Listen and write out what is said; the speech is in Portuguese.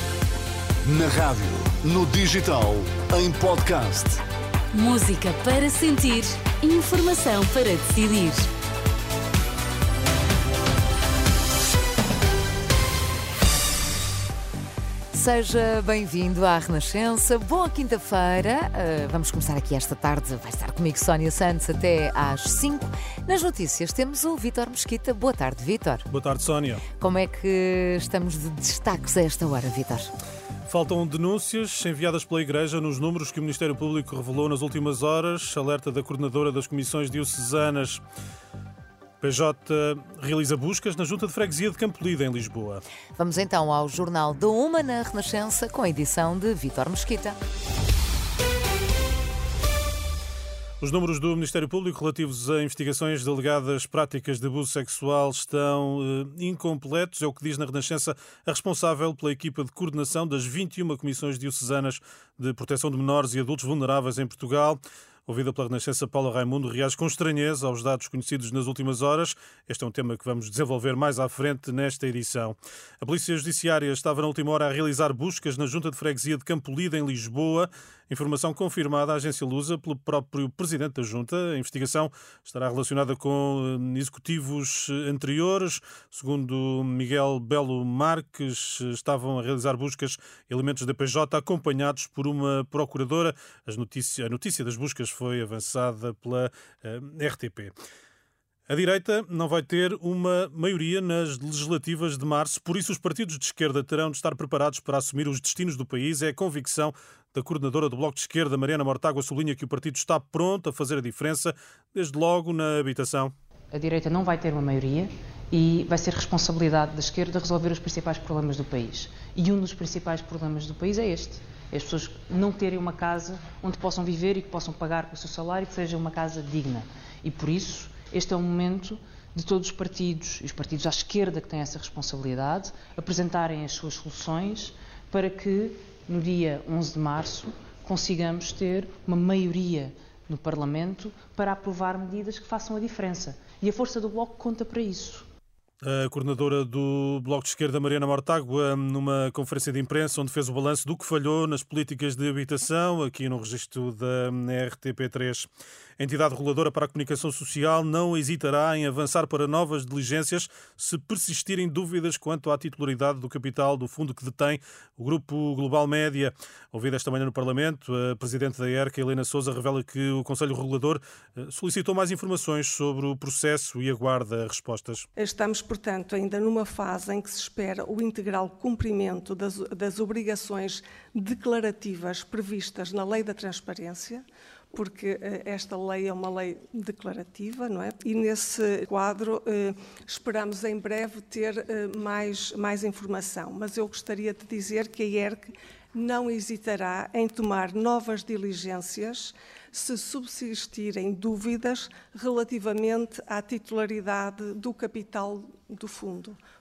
Na rádio, no digital, em podcast. Música para sentir, informação para decidir. Seja bem-vindo à Renascença. Boa quinta-feira. Uh, vamos começar aqui esta tarde. Vai estar comigo Sónia Santos até às 5. Nas notícias temos o Vítor Mesquita. Boa tarde, Vítor. Boa tarde, Sónia. Como é que estamos de destaques a esta hora, Vítor? Faltam denúncias enviadas pela Igreja nos números que o Ministério Público revelou nas últimas horas. Alerta da coordenadora das comissões diocesanas. PJ realiza buscas na Junta de Freguesia de Campolida, em Lisboa. Vamos então ao Jornal da Uma na Renascença, com a edição de Vítor Mesquita. Os números do Ministério Público relativos a investigações delegadas práticas de abuso sexual estão eh, incompletos, é o que diz na Renascença a responsável pela equipa de coordenação das 21 comissões diocesanas de proteção de menores e adultos vulneráveis em Portugal. Ouvida pela Renascença, Paula Raimundo reage com estranheza aos dados conhecidos nas últimas horas. Este é um tema que vamos desenvolver mais à frente nesta edição. A Polícia Judiciária estava na última hora a realizar buscas na Junta de Freguesia de Campolida, em Lisboa. Informação confirmada à agência Lusa pelo próprio Presidente da Junta. A investigação estará relacionada com eh, executivos eh, anteriores. Segundo Miguel Belo Marques, estavam a realizar buscas elementos da PJ acompanhados por uma procuradora. Notícia, a notícia das buscas foi avançada pela uh, RTP. A direita não vai ter uma maioria nas legislativas de março, por isso os partidos de esquerda terão de estar preparados para assumir os destinos do país. É a convicção da coordenadora do Bloco de Esquerda, Mariana Mortágua, sublinha que o partido está pronto a fazer a diferença, desde logo na habitação. A direita não vai ter uma maioria e vai ser responsabilidade da esquerda resolver os principais problemas do país. E um dos principais problemas do país é este as pessoas não terem uma casa onde possam viver e que possam pagar com o seu salário, que seja uma casa digna. E por isso, este é o momento de todos os partidos, e os partidos à esquerda que têm essa responsabilidade, apresentarem as suas soluções para que, no dia 11 de março, consigamos ter uma maioria no Parlamento para aprovar medidas que façam a diferença. E a força do Bloco conta para isso. A coordenadora do Bloco de Esquerda, Mariana Mortágua, numa conferência de imprensa onde fez o balanço do que falhou nas políticas de habitação, aqui no registro da RTP3. A entidade reguladora para a comunicação social não hesitará em avançar para novas diligências se persistirem dúvidas quanto à titularidade do capital do fundo que detém o Grupo Global Média. Ouvida esta manhã no Parlamento, a Presidente da ERCA, Helena Souza, revela que o Conselho Regulador eh, solicitou mais informações sobre o processo e aguarda respostas. Estamos, portanto, ainda numa fase em que se espera o integral cumprimento das, das obrigações declarativas previstas na Lei da Transparência porque eh, esta lei é uma lei declarativa, não é? E nesse quadro eh, esperamos em breve ter eh, mais, mais informação. Mas eu gostaria de dizer que a IERC não hesitará em tomar novas diligências se subsistirem dúvidas relativamente à titularidade do capital do fundo.